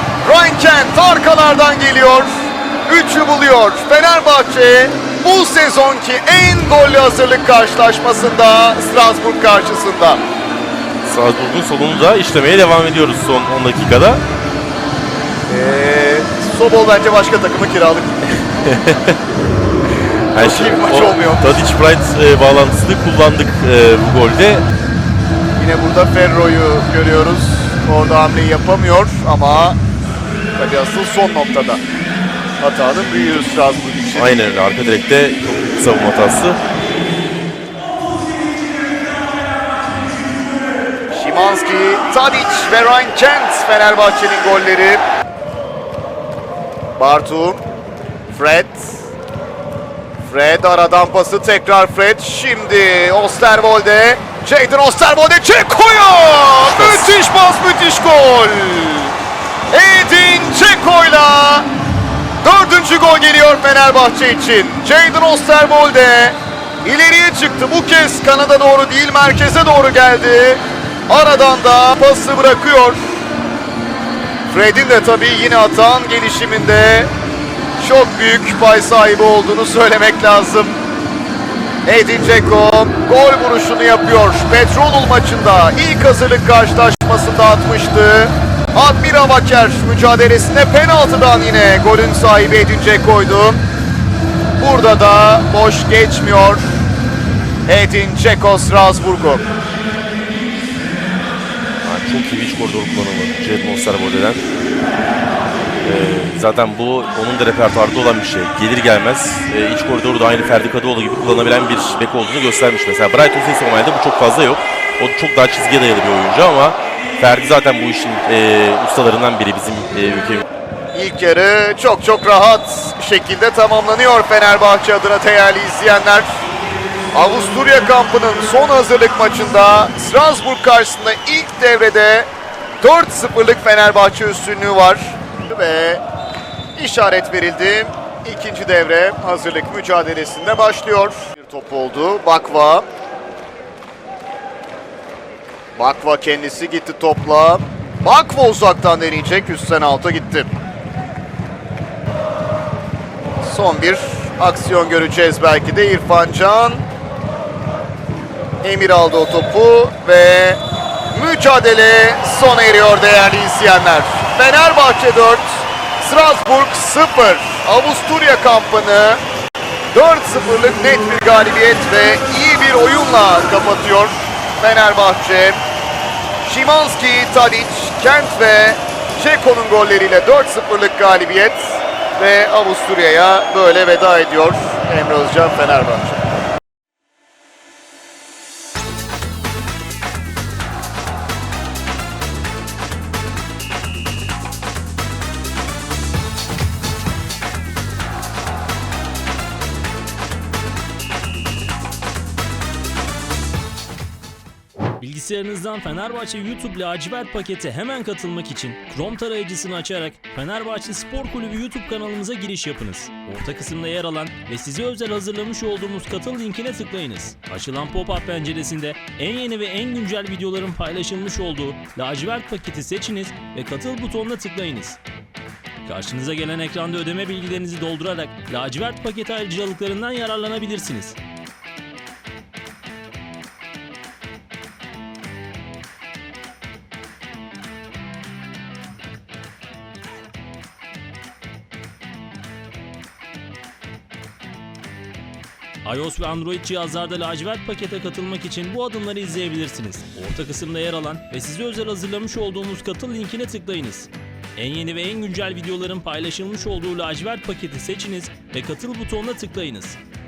Ryan Kent arkalardan geliyor. Üçü buluyor. Fenerbahçe bu sezonki en gollü hazırlık karşılaşmasında Strasbourg karşısında. Strasbourg'un solunu da işlemeye devam ediyoruz son 10 dakikada. Ee, Sobol bence başka takımı kiralık. Yani Çok iyi bir maç olmuyor. Tadic Bright e, bağlantısını kullandık e, bu golde. Yine burada Ferro'yu görüyoruz. Orada hamleyi yapamıyor ama Tabii asıl son noktada. Hatanın büyüğü Strasbourg için. Aynen. Arka direkte çok savunma hatası. Şimanski, Tadic ve Ryan Kent Fenerbahçe'nin golleri. Bartu, Fred. Fred aradan pası tekrar Fred. Şimdi Osterwolde. Jadon Osterwolde Ceko'ya! Müthiş pas, müthiş gol. Edin Ceko'yla dördüncü gol geliyor Fenerbahçe için. Jadon Osterwolde ileriye çıktı. Bu kez kanada doğru değil merkeze doğru geldi. Aradan da pası bırakıyor. Fred'in de tabii yine atan gelişiminde çok büyük pay sahibi olduğunu söylemek lazım. Edin Dzeko gol vuruşunu yapıyor. Petrolul maçında ilk hazırlık karşılaşmasında atmıştı. Admira Vaker mücadelesinde penaltıdan yine golün sahibi Edin Dzeko'ydu. Burada da boş geçmiyor. Edin Dzeko Strasbourg'u. Yani çok iyi bir iç koridor kullanımı Jadon Osterwolde'den. Ee, zaten bu onun da repertuarda olan bir şey. Gelir gelmez e, iç koridoru da aynı Ferdi Kadıoğlu gibi kullanabilen bir bek olduğunu göstermiş. Mesela Brighton Sessomay'da bu çok fazla yok. O çok daha çizgiye dayalı bir oyuncu ama Ferdi zaten bu işin e, ustalarından biri bizim e, ülkemizde. İlk yarı çok çok rahat şekilde tamamlanıyor Fenerbahçe adına değerli izleyenler. Avusturya kampının son hazırlık maçında Strasbourg karşısında ilk devrede 4-0'lık Fenerbahçe üstünlüğü var. Ve işaret verildi. İkinci devre hazırlık mücadelesinde başlıyor. Bir top oldu. Bakva. Bakva kendisi gitti topla. Bakva uzaktan deneyecek. Üstten alta gitti. Son bir aksiyon göreceğiz belki de İrfan Can. Emir aldı o topu ve mücadele sona eriyor değerli izleyenler. Fenerbahçe 4, Strasbourg 0. Avusturya kampını 4-0'lık net bir galibiyet ve iyi bir oyunla kapatıyor Fenerbahçe. Şimanski, Tadic, Kent ve Ceko'nun golleriyle 4-0'lık galibiyet ve Avusturya'ya böyle veda ediyor Emre Özcan Fenerbahçe. Bilgisayarınızdan Fenerbahçe YouTube lacivert paketi hemen katılmak için Chrome tarayıcısını açarak Fenerbahçe Spor Kulübü YouTube kanalımıza giriş yapınız. Orta kısımda yer alan ve size özel hazırlamış olduğumuz katıl linkine tıklayınız. Açılan pop-up penceresinde en yeni ve en güncel videoların paylaşılmış olduğu lacivert paketi seçiniz ve katıl butonuna tıklayınız. Karşınıza gelen ekranda ödeme bilgilerinizi doldurarak lacivert paketi ayrıcalıklarından yararlanabilirsiniz. iOS ve Android cihazlarda lacivert pakete katılmak için bu adımları izleyebilirsiniz. Orta kısımda yer alan ve size özel hazırlamış olduğumuz katıl linkine tıklayınız. En yeni ve en güncel videoların paylaşılmış olduğu lacivert paketi seçiniz ve katıl butonuna tıklayınız.